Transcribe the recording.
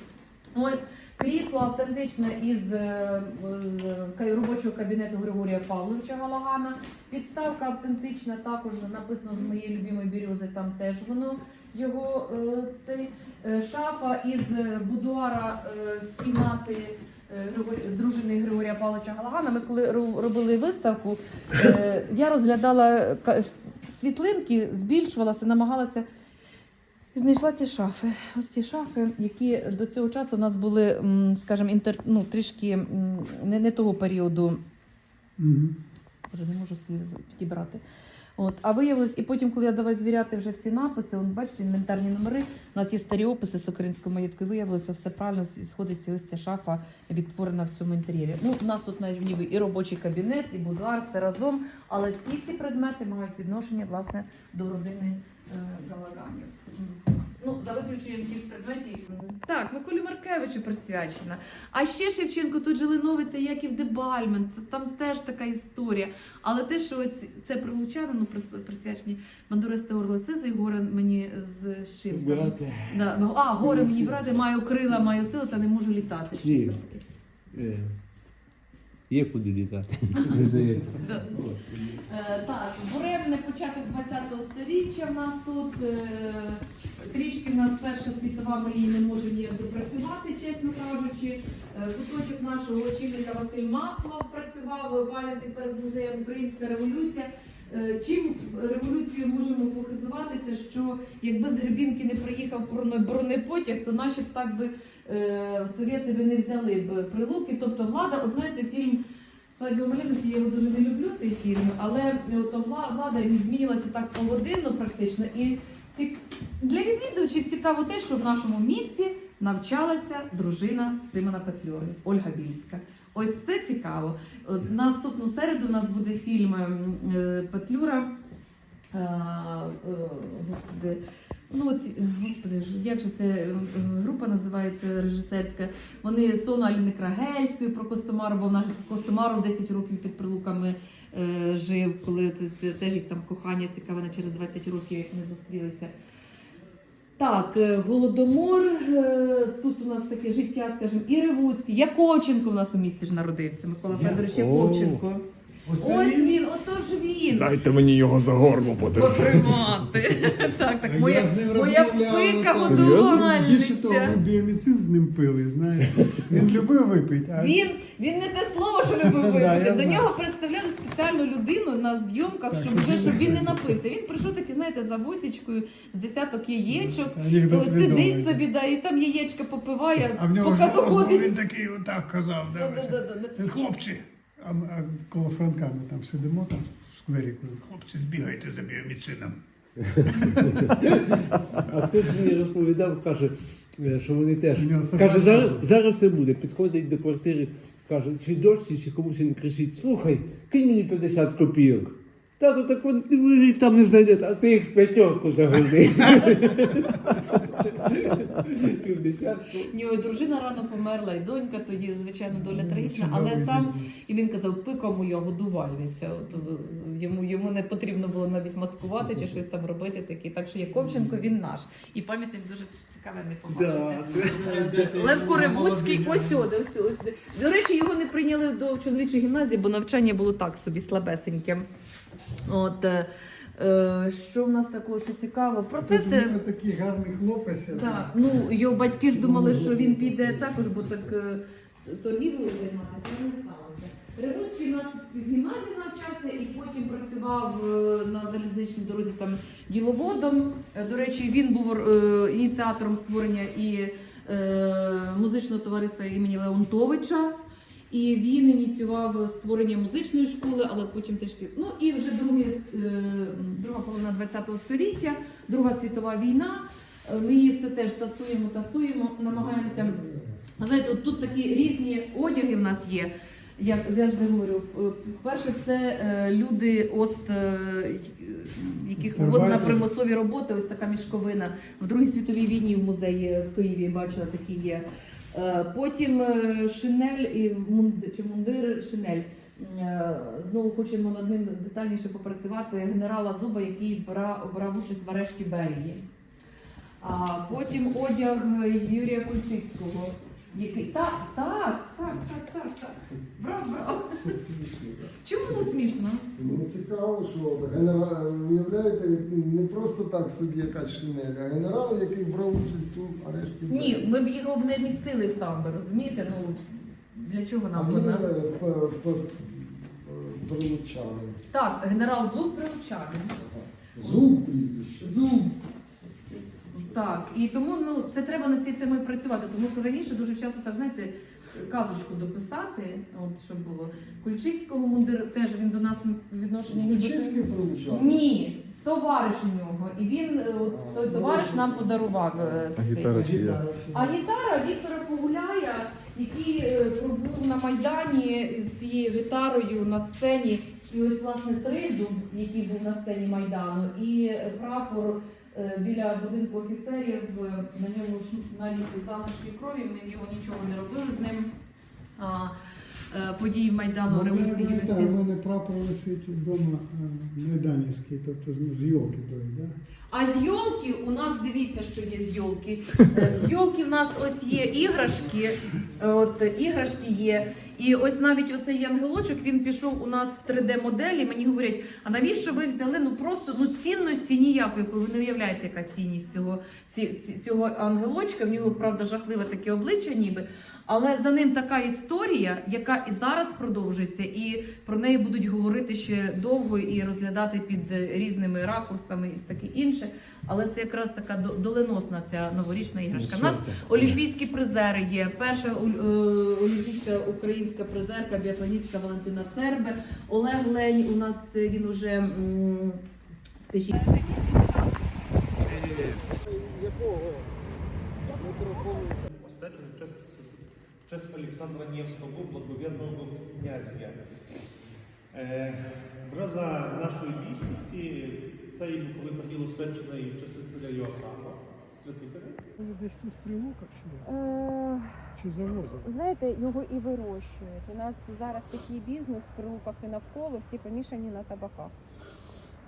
Ось крісло автентичне із е, е, робочого кабінету Григорія Павловича Галагана. Підставка автентична, також написано з моєї любимої бірюзи, там теж воно його е, цей е, шафа із е, будуара з кімнати дружини Григорія Павловича Галагана. Ми коли робили виставку, я розглядала світлинки, збільшувалася, намагалася. І знайшла ці шафи. Ось ці шафи, які до цього часу у нас були, скажімо, інтер, ну, трішки не, не того періоду. Боже, не можу слів підібрати. От, а виявилось, і потім, коли я давай звіряти вже всі написи, он, бачите, інвентарні номери, у нас є старі описи з українського маєтку, і виявилося все правильно, сходиться ось ця шафа відтворена в цьому інтер'єрі. Ну, у нас тут навіть ніби і робочий кабінет, і будуар, все разом, але всі ці предмети мають відношення власне до родини е, Галаганів. Ну, за виключенням тих предметів. Так, Миколі Маркевичу присвячена. А ще Шевченко, тут же Леновиця, Яків Дебальмен. Це там теж така історія. Але те, що ось це прилучанину прис- присвячені Бандуристи Орли Сизи, і горе мені з чим. там? Брате. Да. ну, А, горе мені брати, маю крила, маю силу, та не можу літати. Щось Ні. Є куди літати, здається. Е, Так, буремне початок 20-го сторіччя в нас тут. е, Трішки в нас Перша світова, ми її не можемо ніяк допрацювати, чесно кажучи. Е, Куточок нашого очільника Василь Маслов працював, пам'ятник перед музеєм Українська революція. Чим революцією можемо похизуватися, що якби з Гребінки не приїхав бронепотяг, то наші б так би совєти би не взяли б прилуки. Тобто влада, от знаєте, фільм Сладіо Малинок, я його дуже не люблю, цей фільм, але е, то влада він змінювалася так погодинно практично. І ці- для відвідувачів цікаво те, що в нашому місті навчалася дружина Симона Петльори, Ольга Більська. Ось це цікаво. От Наступну середу у нас буде фільм е, Петлюра. е, е, Господи, ну ці, господи, як же це е, група називається режисерська? Вони сон Аліни Крагельської про Костомару, бо вона Костомаров 10 років під прилуками е, жив, коли те- те- теж їх там кохання цікаве на через 20 років, як не зустрілися. Так, е, Голодомор, е, тут у нас таке життя, скажімо, і Ревуцький, Яковченко у нас у місті ж народився, Микола Федорович Яковченко. Ось він, отож він. Дайте мені його за горло Потримати. Моя, я з ним моя пика отак. Більше того, ми біоміцин з ним пили, знаєш. Він любив випити, а Він, він не те слово, що любив Да, я випити. До знаю. нього представляли спеціальну людину на зйомках, Так, щоб вже щоб він не напився. Він прийшов таки, знаєте, за восічкою з десяток яєчок. анекдот То сидить собі, да, і там яєчка попиває, А в нього поки ж доходить. він такий отак казав. да. Хлопці, а, а коло Франка ми там сидимо, там в сквері, хлопці, збігайте за біоміцином. А хтось мені розповідав, каже, е, що вони теж. Каже, зараз, зараз це буде. Підходить до квартири, каже, свідочці чи комусь він кричить, слухай, кинь мені 50 копійок. Тато так он ви їх там не знайдеш, а ти їх в п'ятерку. Цю десятку. В нього дружина рано померла, і донька тоді, звичайно, доля трагічна, але сам і він казав, пика моя годувальниця. От, е, йому, йому не потрібно було навіть маскувати чи щось там робити таке. Так що Яковченко він наш. І пам'ятник дуже цікавий, не побачите. Левко Ревуцький, ось сюди, ось ось. сюди. До речі, його не прийняли до чоловічої гімназії, бо навчання було так собі слабесеньке. От е, е, що в нас такого ще цікаво? Процеси. Він такий гарний хлопець. я Так, думаю. ну його батьки ж думали, що він піде також, бо так е, торгівлею займатися, не сталося. Ревуцький у нас в гімназії навчався і потім працював е, на залізничній дорозі там діловодом. Е, До речі, він був е, ініціатором створення і е, музичного товариства імені Леонтовича. І він ініціював створення музичної школи, але потім трішки. Ну і вже друге, друга половина ХХ століття, Друга світова війна. Е, Ми її все теж тасуємо, тасуємо, намагаємося. Знаєте, от тут такі різні одяги в нас є. Як завжди говорю, Е, перше, це е, люди ост, яких вивозили на примусові роботи, ось така мішковина. В Другій світовій війні в музеї в Києві бачила такі є. Е, Потім е, шинель і чи мундир шинель. Е, Знову хочемо над ним детальніше попрацювати генерала Зуба, який брав, участь в арешті Берії. Потім одяг Юрія Кульчицького. Який так, так, так, так, так, так. Браво, браво. Чому смішно? Мені цікаво, що генерал, виявляєте, не просто так собі якась шинель, а генерал, який брав участь у арешті. Ні, ми б його б не вмістили в тамбур, розумієте? Ну для чого нам вона? е, прилучанин. Так, генерал Зуб прилучаний. Зуб прізвище. Зуб. Так, і тому ну це треба над цією темою працювати, тому що раніше дуже часто так знаєте. Казочку дописати, от щоб було Кульчицького мундир теж він до нас відношення ніби Чеський прилучанин. ні, товариш у нього. І він е, от, той товариш нам подарував е, А гітара чи є? А гітара Віктора Погуляя, який е, пробув на Майдані з цією гітарою на сцені. І ось власне тризуб, який був на сцені Майдану, і прапор біля будинку офіцерів. е, На ньому ж навіть залишки крові. Ми його нічого не робили з ним. А, е, події Майдану Ну, Революції знаєте, У мене прапор висить вдома е, майданівський, тобто з йолки тої, да? А з йолки у нас дивіться, що є з йолки. Е, З йолки в нас ось є іграшки. е, От е, іграшки є. І ось навіть оцей ангелочок він пішов у нас в 3D-моделі. Мені говорять, а навіщо ви взяли? Ну просто ну цінності ніякої, ви не уявляєте, яка цінність цього, ці, цього ангелочка. В нього правда жахливе таке обличчя, ніби. Але за ним така історія, яка і зараз продовжується, і про неї будуть говорити ще довго і розглядати під е, різними ракурсами і таке інше. Але це якраз така доленосна ця новорічна іграшка. У нас олімпійські призери є. Перша е, олімпійська українська призерка, біатлоністка Валентина Цербер, Олег Лень. У нас е, він уже скажіть. в честь Олександра Невського, благовірного князя. Е, вже за нашої дійсності цей був поділ освячений в часи Киля Йосафа, святителя. Десь тут в прилуках чи, де? Е, чи завозили? знаєте, його і вирощують. У нас зараз такий бізнес в прилуках і навколо, всі помішані на табаках.